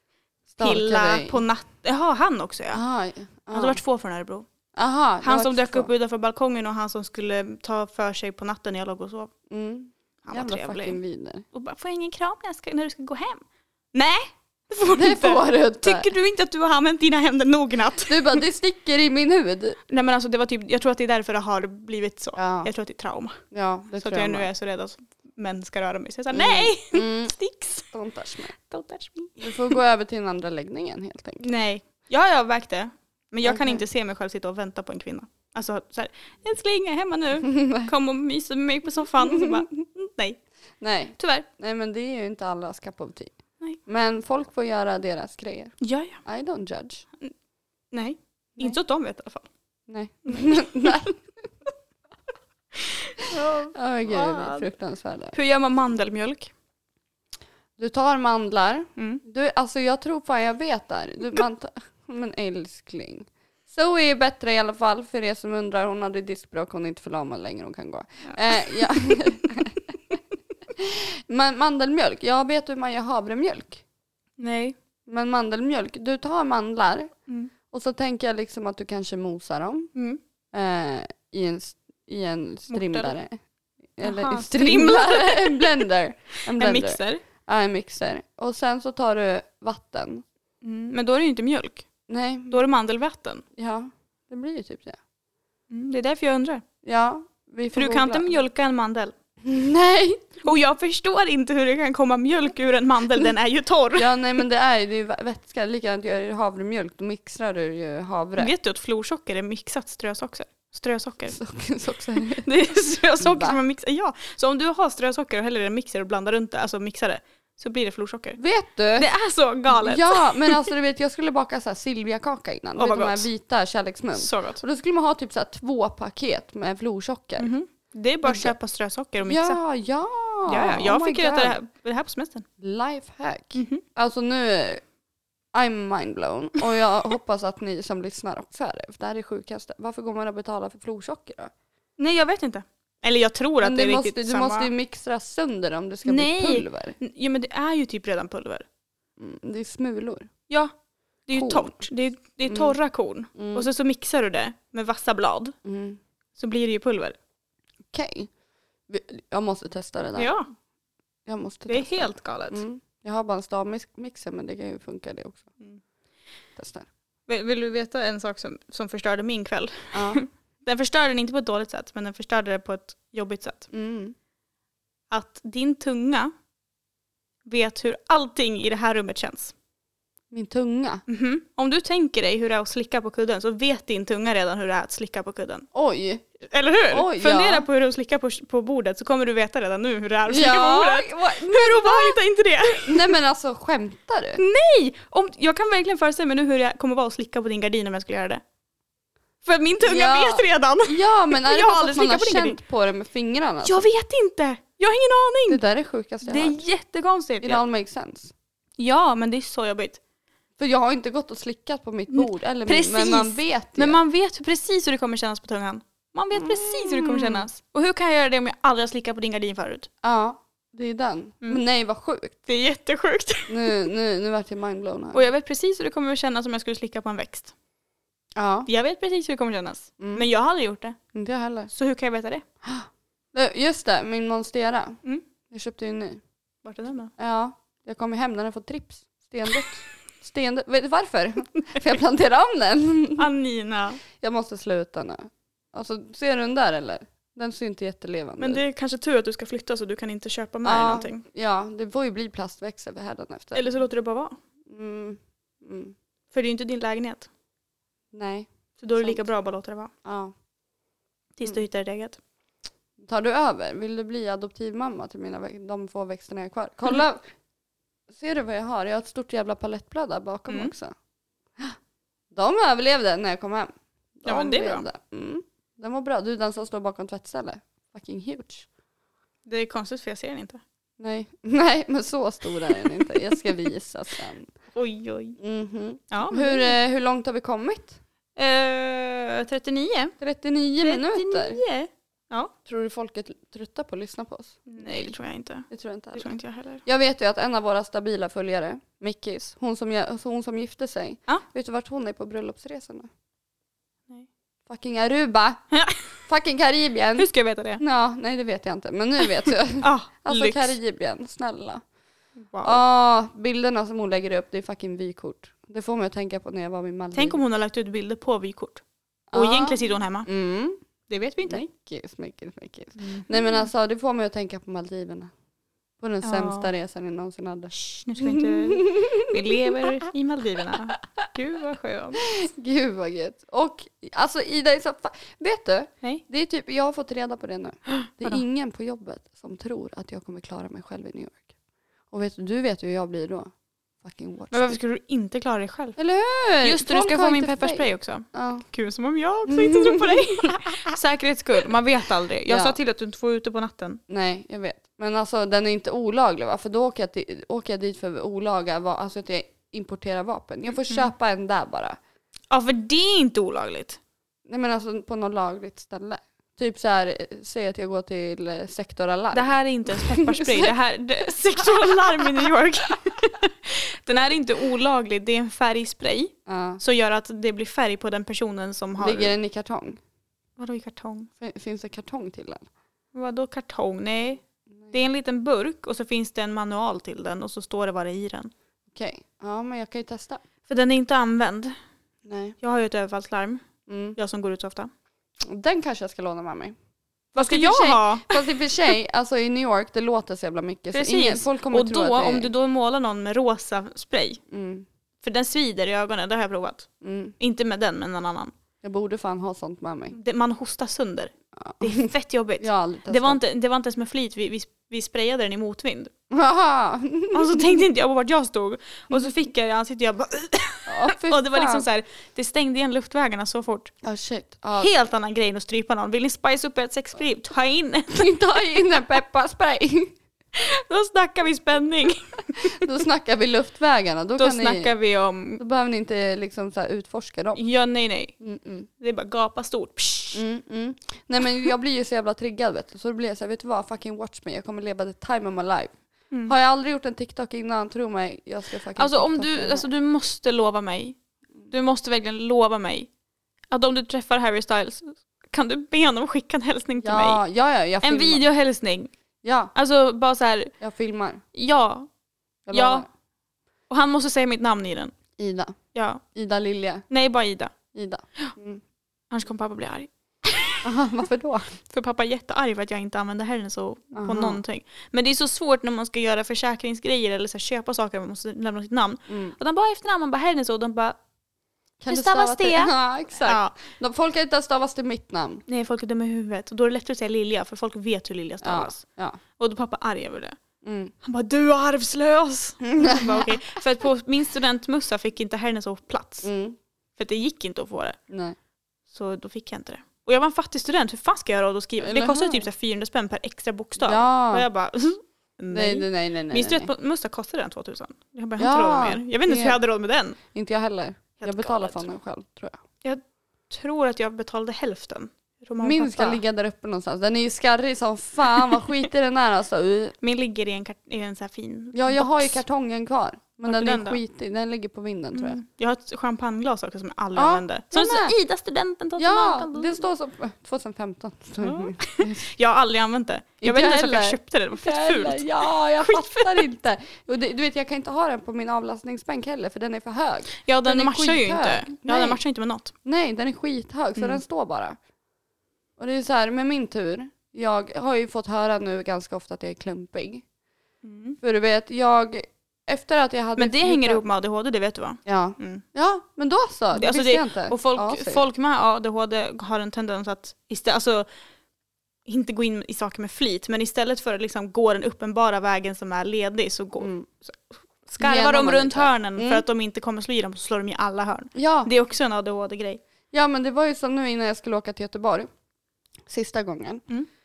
Stalka pilla dig. på natten. Jaha, han också ja. Aha, Han hade varit två från Örebro. Aha, det Han var som dök två. upp utanför balkongen och han som skulle ta för sig på natten när jag låg och sov. Mm. Han Jävla var trevlig. fucking vider. Och bara, får jag ingen kram när, jag ska, när du ska gå hem? Nej, det får du Det inte. får du inte. Tycker du inte att du har använt dina händer noggrant? Du bara, det sticker i min hud. Nej men alltså det var typ, jag tror att det är därför det har blivit så. Ja, Jag tror att det är trauma. ja det så tror att jag jag nu med. är så rädd att män ska röra mig. Så jag sa Mm. nej, Mm, sticks, don't touch me. don't touch me. Du får gå över till den andra läggningen helt enkelt. Nej, ja, jag har vägt det. Men jag kan Okej. inte se mig själv sitta och vänta på en kvinna. Alltså så här, älskling jag är hemma nu, kom och mys med mig på soffan. Och så bara, "Mm, nej, Nej, tyvärr. nej men det är ju inte allas cup of tea. Nej. Men folk får göra deras grejer. Ja, ja. I don't judge. Nej. Nej. Inte så att de vet i alla fall. Nej. Nej. Åh gud, vi är Fan. fruktansvärda. Hur gör man mandelmjölk? Du tar mandlar. Mm. Du, alltså jag tror fan jag vet där. Du, man ta- men älskling. Zoe är bättre i alla fall för er som undrar. Hon hade diskbråck, hon är inte förlamad längre, hon kan gå. Eh, ja. men mandelmjölk, jag vet hur man gör havremjölk. Nej. Men mandelmjölk, du tar mandlar Mm. och så tänker jag liksom att du kanske mosar dem Mm. eh, i, en, s- i en strimlare. Eller Aha, i strimlare, en blender. En blender. En mixer. Ja, en mixer. Och sen så tar du vatten. Mm. Men då är det ju inte mjölk. Nej, Då är det mandelvatten. Ja, det blir ju typ det. Mm. Det är därför jag undrar. Ja, vi För får du kan inte googla. mjölka en mandel. Nej! Och jag förstår inte hur det kan komma mjölk ur en mandel, den är ju torr. Ja, nej men det är ju det är ju vätska. Likadant gör du havremjölk, då mixar du ju havre. Vet du att florsocker är mixat strösocker? Strösocker. Så- så- så- Det är strösocker Va? som är mixat. Ja, så om du har strösocker och häller i en mixer och blandar runt det, alltså mixar det, så blir det florsocker. Vet du? Det är så galet. Ja, men alltså du vet jag skulle baka så här Silviakaka innan. Åh, Oh, vad de här gott. vita kärleksmums. Så gott. Så då skulle man ha typ så här två paket med florsocker. Mhm. Det är bara att Men- köpa strösocker och mixa. Mm-hmm. Ja, ja! Ja, ja. Jag Oh my fick ju äta det God. här, det här på semestern. Lifehack. Mhm. Alltså nu, I'm mindblown. Och jag hoppas att ni som lyssnar också är det. För det här är det sjukaste. Varför går man och betalar för florsocker då? Nej, jag vet inte. Eller jag tror att Men det du är måste, riktigt du samma. måste ju mixa sönder om det ska Nej. bli pulver. Ja, men det är ju typ redan pulver. Mm, det är smulor. Ja, det är ju Korn. torrt. Det är, det är Mm. torra korn. Mm. Och så, så mixar du det med vassa blad, Mm. så blir det ju pulver. Okej. Vi- Jag måste testa det där. Ja, Jag måste det är testa. helt galet. Mm. Jag har bara en stavmixer men det kan ju funka det också. Mm. Testa. Vill, vill du veta en sak som, som förstörde min kväll? Ja. Den förstörde den inte på ett dåligt sätt, men den förstörde det på ett jobbigt sätt. Mm. Att din tunga vet hur allting i det här rummet känns. Min tunga. Mhm. Om du tänker dig hur det är att slicka på kudden så vet din tunga redan hur det är att slicka på kudden. Oj! Eller hur? Oj, Fundera ja. på hur du slickar på, på bordet så kommer du veta redan nu hur det är att slicka på Ja, bordet. vad- Hur obehagligt är inte det? Nej men alltså skämtar du? Nej! Om, jag kan verkligen föreställa mig nu hur det kommer vara att slicka på din gardin om jag skulle göra det. För att min tunga Ja. vet redan. Ja men är det Jag har bara för aldrig att man har slickat på din känt på det med fingrarna? Jag vet inte! Jag har ingen Det aning! där är sjukaste jag Det har hört. är jättekonstigt. It all makes sense. Ja, men det är så jobbigt. För jag har inte gått och slickat på mitt bord eller min, Mm, precis. men man vet ju. Men man vet precis hur det kommer kännas på tungan. Man vet precis hur det kommer kännas. Och hur kan jag göra det om jag aldrig har slickat på din gardin förut? Ja, det är den. Mm. Men nej vad sjukt. Det är jättesjukt. Nu, nu, nu vart jag mindblown här. Och jag vet precis hur det kommer att kännas om jag skulle slicka på en växt. Ja, Jag vet precis hur det kommer att kännas. Mm. Men jag har aldrig gjort det. inte jag heller. Så hur kan jag veta det? Eh, Just det, min Monstera. Mm. Jag köpte ju en ny. Vart är den då? Ja, jag kom hem när den fått trips. Stendött. Stendött. Vet du varför? För jag planterade om den. Ah. Anina. Jag måste sluta nu. Alltså, ser du den där eller? Den ser ju inte jättelevande Men det ut. är kanske tur att du ska flytta så du kan inte köpa med dig Ja. någonting. Ja, det får ju bli plastväxel hädanefter. Eller så låter du bara vara. Mm. Mm. För det är ju inte din lägenhet. Nej, Så då är det Sant. lika bra att bara låta det vara. ja. Tills du hittar ditt eget. Tar du över? Vill du bli adoptivmamma till mina, vä- de få växterna jag har kvar? Mm. Kolla! Ser du vad jag har? Jag har ett stort jävla palettblad där bakom Mm. också. De överlevde när jag kom hem. De Ja, men det är bra. överlevde. Mm. Den var bra. Du, den som står bakom tvättstället. Fucking huge. Det är konstigt för jag ser den inte. Nej, Nej men så stor är den inte. Jag ska visa sen. Oj oj. Mhm. Ja, men Hur, det- eh, hur långt har vi kommit? Eh, 39. 39, minuter. Ja. Tror du folk är trötta på att lyssna på oss? Nej det tror jag inte. Det tror jag inte Det heller. tror inte jag heller. Jag vet ju att en av våra stabila följare, Mickis, hon som, jag, alltså hon som gifte sig, Ja. vet du vart hon är på bröllopsresa nu? Nej. Fucking Aruba! Ja. Fucking Karibien! Hur ska jag veta det? Ja, nej det vet jag inte, men nu vet jag. Mm. Ah, Alltså lyx. Karibien, snälla. Wow. Ja, bilderna som hon lägger upp, det är fucking vykort. Det får mig att tänka på när jag var i Malmö. Tänk om hon har lagt ut bilder på vykort. Och Ja. egentligen sitter hon hemma. Mm. Det vet vi inte. Smickis, smickis, smickis. Nej men alltså det får mig att tänka på Maldiverna. På den Ja. sämsta resan jag någonsin hade. Shh, nu ska vi inte... Vi lever i Maldiverna. Gud vad skönt. Gud vad gött. Och alltså Ida är så fa- Vet du? Nej. Det är typ, jag har fått reda på det nu. Det är Vadå? ingen på jobbet som tror att jag kommer klara mig själv i New York. Och vet du, du vet ju hur jag blir då. Fucking watch. Men varför skulle du inte klara dig själv? Eller hur? Just det, du Folk ska har få min inte faith. pepparspray också. Ja. Kul som om jag också inte tror på dig. Säkerhets skull, man vet aldrig. Jag Ja. sa till att du inte får vara ute på natten. Nej, jag vet. Men alltså den är inte olaglig va? För då åker jag, till, åker jag dit för olaga, va- alltså att jag importerar vapen. Jag får köpa en där bara. Ja för det är inte olagligt. Nej men alltså på något lagligt ställe. Typ så här, eh, säg att jag går till eh, sektor alarm. Det här är inte ens pepparspray, det här det, sexualarm i New York. Den här är inte olaglig, det är en färgspray Ja. som gör att det blir färg på den personen som har... Ligger den i kartong? Vadå i kartong? Fin- Finns det kartong till den? Vadå kartong? Nej. Det är en liten burk och så finns det en manual till den och så står det vad det är i den. Okej, ja men jag kan ju testa. För den är inte använd. Nej. Jag har ju ett överfallslarm, Mm. jag som går ut så ofta. Den kanske jag ska låna med mig. Vad ska i och jag för sig- ha? Fast i och för sig, alltså i New York det låter så jävla mycket. Precis. Så ingen, folk kommer och tro då, att det är... om du då målar någon med rosa spray, Mm. för den svider i ögonen, det har jag provat. Mm. Inte med den, men någon annan. Jag borde fan ha sånt med mig. Det, man hostar sönder. Det är fett jobbigt. Jag har aldrig Mm. det, var testat. inte, det var inte ens med flit, vi, vi, vi sprayade den i motvind. Haha! Och så tänkte inte jag på vart jag stod. Och så fick jag i ansiktet, jag bara... Ja, fy Och det var liksom fan. så här, det stängde igen luftvägarna så fort. Ja shit. Ja. Helt annan grej än att strypa någon. Vill ni spice upp ert sexliv? Ta in Ta in en pepparspray. Då snackar vi spänning. Då snackar vi luftvägarna. Då, Då kan ni, snackar vi om... då behöver ni inte liksom så här utforska dem. Ja, nej, nej. Mm, mm. Det är bara gapa stort. Psh. Mm, mm. Nej men jag blir ju så jävla triggad vet du. Så då blir jag så här, vet du vad? Fucking watch me. Jag kommer leva the time of my life. Har jag aldrig gjort en TikTok innan, tro mig. Jag ska fucking Mm. Alltså om TikToka den du, här. alltså du måste lova mig. Du måste verkligen lova mig. Att om du träffar Harry Styles kan du be honom skicka en hälsning till mig. ja, ja, ja, jag filmar. En videohälsning. Ja, Alltså bara så här, jag filmar. ja. Jag Ja. lovar. Och han måste säga mitt namn i den. Ida. Ja. Ida Lilja. Nej, bara Ida. Ida. Mm. Annars kommer pappa bli arg. Aha, varför då? För pappa är jättearg för att jag inte använder henne så på Aha. någonting. Men det är så svårt när man ska göra försäkringsgrejer eller så här, köpa saker man måste lämna sitt namn. Mm. Och de bara efternamn, man bara Hernes och de bara Kan Hur du stavas stava till- det? Ja, exakt. ja. De, folk har inte ens stavats till mitt namn. Nej folk är dumma i huvudet. Och då är det lättare att säga Lilja för folk vet hur Lilja Ja. stavas. Alltså. ja. Och då pappa är arg över det. Mm. Han bara du är arvslös! Jag bara, "Okej." För att på min studentmössa fick inte Hernes och plats. Mm. För att det gick inte att få det. Nej. Så då fick jag inte det. Och jag var en fattig student, hur fan ska jag göra då att skriva? Eller Det kostar ju hur? typ så här 400 spänn per extra bokstav. Och Ja. jag bara Nej, nej. nej, nej, nej, nej. Min studentmössa kostade den 2000. Jag bara, jag har Ja, inte råd med mer. Jag vet inte hur det- jag hade råd med den. Inte jag heller. jag Helt betalar galet. fan den själv tror jag. Tror att jag betalade hälften. Roman Min ska pappa. ligga där uppe någonstans. Den är ju skarrig som fan. Vad skit i den här alltså. Uh. Min ligger i en, kart- i en så här fin Ja, jag har ju box. kartongen kvar. Men Vart den är är den då? skitig. Den ligger på vinden tror jag. Mm. Jag har ett champagneglas också som jag aldrig Ja, använder. Som jag det står med. Ida studenten 2018. Ja, det står så. 2015. Mm. Ja. Jag har aldrig använt det. Jag Inte vet inte jag ens varför jag heller. köpte det, det var fett Jävlar, fult. Ja, jag fattar inte. Och det, du vet, jag kan inte ha den på min avlastningsbänk heller för den är för hög. Ja den, Den är matchar ju skithög. inte. Ja Nej. den matchar inte med något. Nej, den är skithög så Mm. den står bara. Och det är så här med min tur. Jag har ju fått höra nu ganska ofta att jag är klumpig. För du vet, jag efter att jag hade... Mm. Men det hänger ihop med ADHD, det vet du va? Ja, Mm. ja men då så. Det Alltså, visste det- jag inte. Och folk, Ja, så är det. folk med ADHD har en tendens att istället, alltså, inte gå in i saker med flit, men istället för att liksom gå den uppenbara vägen som är ledig så går, Mm. skarvar Genom de man runt lite. hörnen Mm. för att de inte kommer slå i dem så slår de i alla hörn. Ja, Det är också en ADHD-grej. ja, men det var ju som nu innan jag skulle åka till Göteborg. Sista gången. Mm.